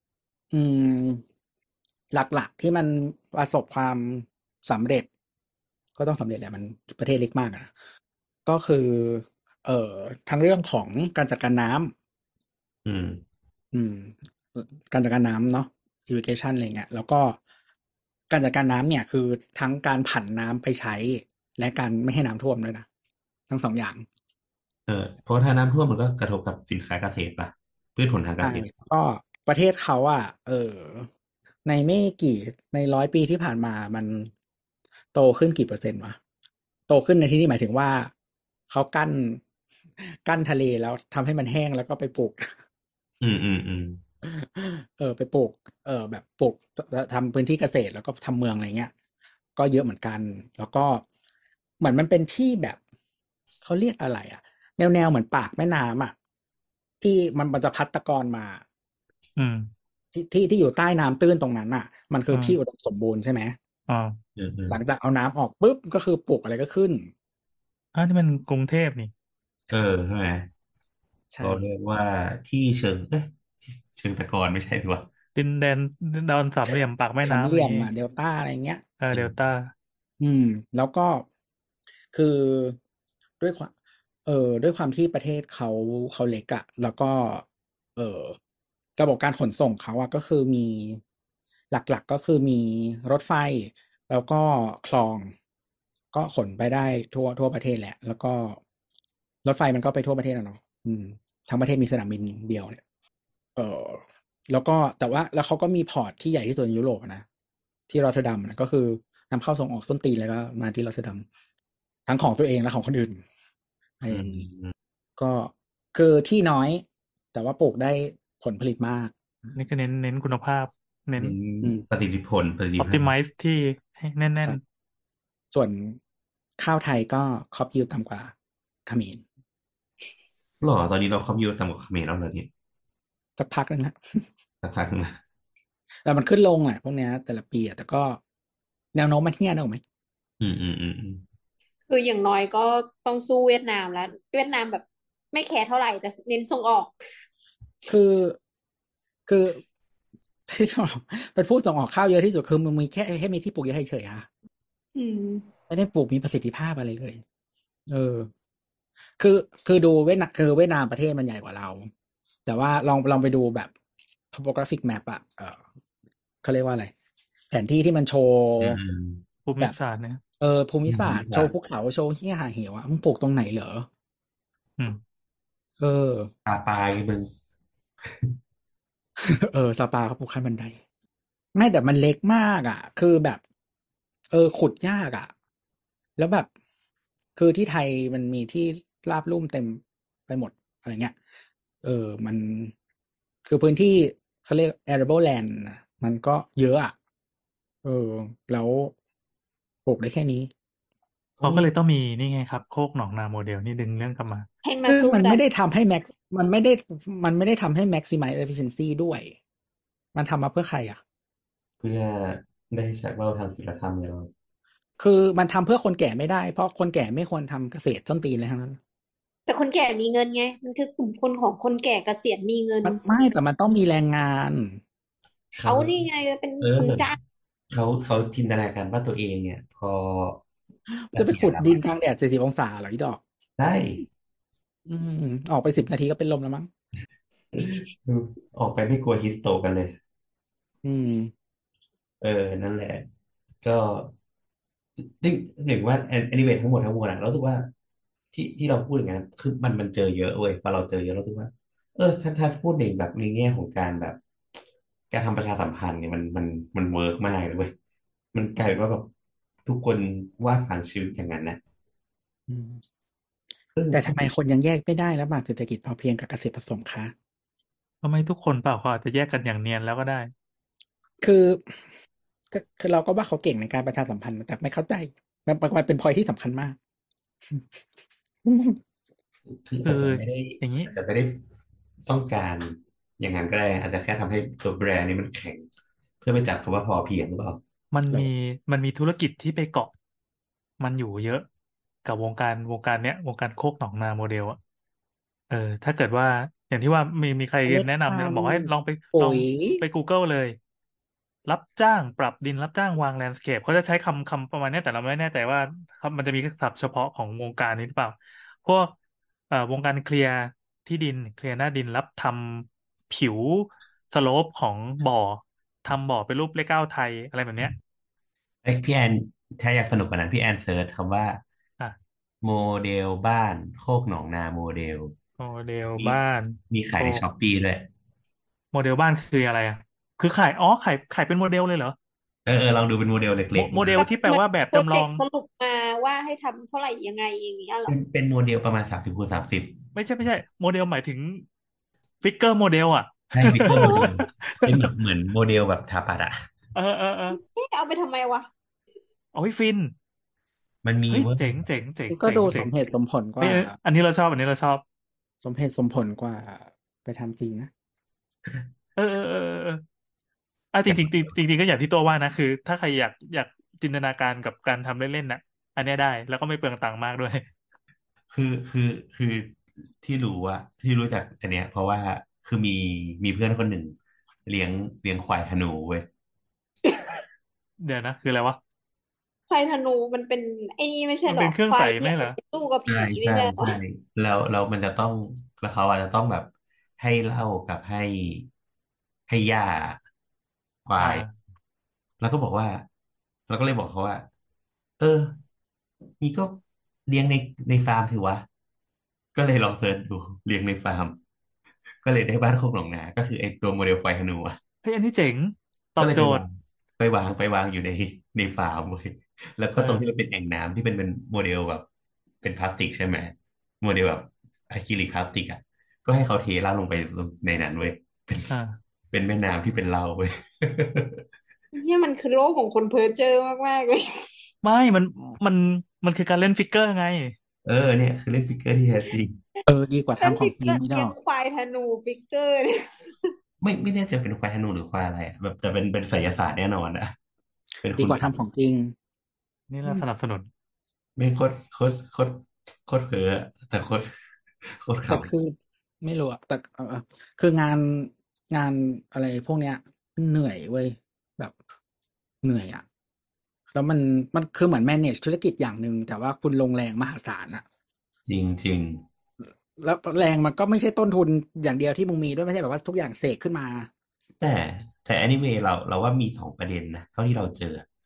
อืมหลักๆที่มันประสบความสำเร็จ ก็ต้องสำเร็จแหละมันประเทศเล็กมากอะก็คือ เอ่อทั้งเรื่องของการจัดการน้ำ อืม อืม การจัดการน้ำเนาะ irrigation อะไรเงี้ยแล้วก็การจัดการน้ำเนี่ย คือทั้งการผันน้ำไปใช้ และการไม่ให้น้ำท่วมด้วยนะทั้งสองอย่าง เออเพราะถ้าน้ำท่วมมันก็กระทบกับสินค้าเกษตรป่ะพืชผลทางเก ใช่ ษตร ก็ประเทศเขาอ่ะ เออ ในไม่กี่ในร้อยปีที่ผ่านมามันโตขึ้นกี่เปอร์เซ็นต์วะ โตขึ้นในที่นี้หมายถึงว่าเขากั้นกั้นทะเลแล้วทำให้มันแห้งแล้วก็ไปปลูก อืมอืมอืม เออไปปลูก เออแบบปลูกทำพื้นที่เกษตรแล้วก็ทำเมืองอะไรเงี้ย ก็เยอะเหมือนกัน แล้วก็เหมือนมันเป็นที่แบบเขาเรียกอะไรอะแนวแนวๆเหมือนปากแม่น้ำอ่ะที่มันมันจะพัดตะกอนมา อืม ที่ที่ที่อยู่ใต้น้ำตื้นตรงนั้นอ่ะ มันคืออ ม ที่อุดมสมบูรณ์ใช่ไหม อ๋อ อืมอืม หลังจากเอาน้ำออกปุ๊บก็คือปลูกอะไรก็ขึ้น อ้าวนี่มันกรุงเทพนี่ เออใช่ไหม ใช่ เราเรียกว่าที่เชิงเอ๊ะเชิงตะกอนไม่ใช่ถูกป่ะ ดินแดนดอนสามเหลี่ยมปากแม่ สาม น้ำอะ เห ไรอ ลี่ยม ย่างงี้ อ่ะเดลต้าอะไรเงี้ย เออเดลต้า อืม แล้วก็คือด้วยความเออด้วยความที่ประเทศเขาเขาเล็กอะแล้วก็ เออระบบการขนส่งเขาอะก็คือมีหลักๆก็คือมีรถไฟ แล้วก็คลอง ก็ขนไปได้ทั่วทั่วประเทศแหละ แล้วก็รถไฟมันก็ไปทั่วประเทศแล้วเนาะอืมทั้งประเทศมีสนามบินเดียวเนี่ยเออ แล้วก็แต่ว่าแล้วเขาก็มีพอร์ตที่ใหญ่ที่สุดในยุโรปอะนะ ที่รอตเทอร์ดัมนะก็คือนำเข้าส่งออกส้นตีนแล้วก็มาที่รอตเทอร์ดัมทั้งของตัวเองและของคนอื่นอะไร อื อ ม ย่างนี้ อืม ก็คือที่น้อย แต่ว่าปลูกได้ผลผลิตมาก นี่ก็เน้นเน้นคุณภาพ เน้น เน้น อืม ประสิทธิผลประสิทธิภาพ optimize ที่ให้แน่น ส่วนข้าวไทยก็ครอบยิวต่ำกว่าเขมร หรอตอนนี้เราครอบยูต่ำกว่าเขมรแล้วเหรอเนี่ย สักพักนึงละ สักพักหนึ่งนะ แต่มันขึ้นลงแหละพวกเนี้ย แต่ละปีอะแต่ก็แนวโน้มมันเงี้ยนะถูกไหม อืมอืมอืมอืม คืออย่างน้อยก็ต้องสู้เวียดนามแล้ว เวียดนามแบบไม่แคร์เท่าไหร่แต่เน้นส่งออก คือคือ ที่บอกเป็นผู้ส่งออกข้าวเยอะที่สุดคือมันมีแค่แค่มีที่ปลูกเยอะเฉยๆอะ อืม ไม่ได้ปลูกมีประสิทธิภาพอะไรเลย เออ คือ คือดูเวียดนามคือเวียดนามประเทศมันใหญ่กว่าเรา แต่ว่าลองลองไปดูแบบ topographic map อะเออเขาเรียกว่าอะไร แผนที่ที่มันโชว์ อืมอืม ๆ ภูมิศาสตร์เนี่ย เออภูมิศาสตร์ ภูมิศาสตร์ โชว์ภูเขาโชว์เหี้ยหาเหวอะมึงปลูกตรงไหนเหรอ อืม เออ ปลาปลายมึง เออสปาเขาปลูกขั้นบันได ไม่แต่มันเล็กมากอ่ะ คือแบบ เออขุดยากอ่ะ แล้วแบบ คือที่ไทยมันมีที่ราบลุ่มเต็มไปหมดอะไรเงี้ย เออมันคือพื้นที่เขาเรียก arable land นะมันก็เยอะอ่ะ เออ แล้วปลูกได้แค่นี้ เขาก็เลยต้องมีนี่ไงครับ โคกหนองนาโมเดลนี่ดึงเรื่องกลับมา ให้มา ซึ่ง สู้ มัน กั ไม่ได้ทำให้แม็กมันไม่ได้มันไม่ได้ทำให้ maximize efficiency ด้วย มันทำมาเพื่อใครอ่ะ เพื่อได้ใช้ว่าทางศิลธรรมเลยเรา คือมันทำเพื่อคนแก่ไม่ได้ เพราะคนแก่ไม่ควรทำเกษตรต้นตีนอะไรทั้งนั้น แต่คนแก่มีเงินไง มันคือกลุ่มคนของคนแก่เกษียณมีเงิน มันไม่แต่มันต้องมีแรงงาน เขานี่ไงเป็น เออ คนจ้าง เขาเขาจินตนาการว่าตัวเองเนี่ย พอ จะไปขุดดินกลางแดดสี่สิบองศาเหรออีดอก ได้ อืม ออกไปสิบนาทีก็เป็นลมแล้วมั้ง ออกไปไม่กลัวฮิสโตกันเลย อืม เออ นั่นแหละ ก็จริงหนึ่งว่าแอนนิเมทั้งหมดทั้งมวลอะเรารู้สึกว่าที่ที่เราพูดอย่างนั้นคือมันมันเจอเยอะเว้ยพอเราเจอเยอะเรารู้สึกว่า เออถ้าถ้าพูดในแบบในแง่ของการแบบ การทำประชาสัมพันธ์เนี่ยมันมันมันเวิร์กมากเลยเว้ยมันกลายเป็นว่าแบบทุกคนวาดฝันชีวิตอย่างนั้นนะ อืม ซึ่ง แต่ทำไมคนยังแยกไม่ได้ระหว่างเศรษฐกิจพอเพียงกับเกษตรผสมคะ ทำไมทุกคนเปล่าเขาอาจจะแยกกันอย่างเนียนแล้วก็ได้ คือก็คือเราก็ว่าเขาเก่งในการประชาสัมพันธ์แต่ไม่เข้าใจมันมันเป็นพอยที่สำคัญมาก คืออาจจะไม่ได้ อย่างนี้ อาจจะไม่ได้ต้องการอย่างนั้นก็ได้ อาจจะแค่ทำให้ตัวแบรนด์นี้มันแข็ง เพื่อไปจับคำว่าพอเพียงหรือเปล่า มันมีมันมีธุรกิจที่ไปเกาะ มันอยู่เยอะกับวงการวงการเนี้ยวงการโคกหนองนาโมเดลอะเออ ถ้าเกิดว่าอย่างที่ว่ามีมีใครแนะนำเนี่ย เลือกทำ บอกให้ลองไป ปุ๋ ลอง ย ไป Google เลย รับจ้างปรับดินรับจ้างวางแลนด์สเคปเขาจะใช้คำคำประมาณเนี้ยแต่เราไม่แน่ใจว่าครับมันจะมีศัพท์เฉพาะของวงการนี้หรือเปล่า พวกเอ่อวงการเคลียร์ที่ดินเคลียร์หน้าดินรับทำผิวสโลปของบ่อทำบ่อเป็นรูปเลขเก้าไทยอะไรแบบเนี้ย ไอยพี่แอนถ้าอยากสนุกกว่านั้นพี่แอนเซิร์ชคำว่า อ่ะ โมเดลบ้านโคกหนองนาโมเดล โมเดล มี บ้าน มีขายในช้อปปี้ด้วย โมเดลบ้านคืออะไรอ่ะ คือขายอ๋อขายขายเป็นโมเดลเลยเหรอ เออเออลองดูเป็นโมเดลเล็กๆ โมเดลที่แปลว่าแบบ โปร จำล เจ อก ง ต์สรุปมาว่าให้ทำเท่าไหร่ยังไงอย่างเงี้ยเหรอ เป็นเป็นโมเดลประมาณสามสิบคูณสามสิบ ไม่ใช่ไม่ใช่ โมเดลหมายถึงฟิกเกอร์โมเดลอ่ะ ใช่ฟิกเกอร์โม เดลเป็นแบบเหมือนโมเดลแบบถาปัดอะ เออเออเออ เอ๊ะเอาไปทำไมวะ เอาให้ฟิน มันมี เฮ้ย เว้ย เจ๋งเจ๋งเจ๋ง ก็ดูส จ๋ง มเหตุสมผลก เฮ้ ว่า ยอันนี้เราชอบอันนี้เราชอบ สมเหตุสมผลกว่า ไปทำจริงนะ เออเออเออเออเอออ่ะจริงๆจริงจริงจริงก็อย่างที่ตัวว่านะคือ ถ้าใครอยากอยากจินตนาการกับการทำเล่นๆน่ะ อันเนี้ยได้แล้วก็ไม่เปลืองตังค์มากด้วย คือคือคือที่รู้อะที่รู้จักอันเนี้ย เพราะว่าคือมีมีเพื่อนคนหนึ่ง เลี้ยงเลี้ยงควายธนูเว้ย เดี๋ยวนะคืออะไรวะ ควายธนูมันเป็นไอ้นี่ไม่ใช่ มัน หร เป็น อ เครื่อง ควา ใส ยที่ ไม่เหรอ เอาปสู้กับผี ใช่ ไม่ ใช่ ใช่เหรอ ใช่แล้วแล้วมันจะต้องแล้วเขาอาจจะต้องแบบให้เหล้ากับให้ให้หญ้าควาย อ่า แล้วก็บอกว่า แล้วก็เลยบอกเขาว่า เออ นี่ก็เลี้ยงในในฟาร์มถือวะก็เลยลองเสิร์ชดูเลี้ยงในฟาร์ม ก็เลยได้บ้านโคกหนองนาก็คือไอ้ตัวโมเดลควายธนูอะ เฮ้ยอันนี้เจ๋งตอบก็เลย โจ ไป ท วา ย์ งไปวางไปวางอยู่ในในฟาร์มเว้ยแล้วก็ เออ ตรงที่มันเป็นแอ่งน้ำที่เป็นเป็นโมเดลแบบเป็นพลาสติกใช่ไหมโมเดลแบบอะคริลิกพลาสติกอ่ะก็ให้เขาเทเหล้าลงไปลงในนั้นเว้ยเป็น อ่า เป็นแม่น้ำที่เป็นเหล้าเว้ย เนี่ยมันคือโลกของคนเพ้อเจ้อมากๆเลย ไม่ มัน มัน มันคือการเล่นฟิกเกอร์ไง เออเนี่ยคือเล่นฟิกเกอร์ที่แท้จริง เออ ดีกว่าทำ เป็น ของ ฟิก จริ เก ง อร์ นี่ด ยั อง ก ควายธนูฟิกเกอร์เนี่ย ไม่ไม่แน่ใจเป็นควายธนูหรือควายอะไรอะแบบแต่เป็นเป็นไสยศาสตร์แน่นอนอะเป็น ดี คุณ กว่า ไส ทำของจริง นี่เราสนับสนุน ไม่โคตรโคตรโคตรโคตรเพ้อแต่โคตรโคตร แต่ ขำ คือไม่รู้อะแต่เออคืองานงานอะไรพวกเนี้ย เหนื่อยเว้ยแบบเหนื่อยอะแล้วมันมันคือเหมือน manage ธุรกิจอย่างหนึ่งแต่ว่าคุณลงแรงมหาศาลอะ จริงจริง แล้วแรงมันก็ไม่ใช่ต้นทุนอย่างเดียวที่มึงมีด้วยไม่ใช่แบบว่าทุกอย่างเสกขึ้นมา แต่แต่ anyway เราเราว่ามีสองประเด็นนะเท่าที่เราเจอ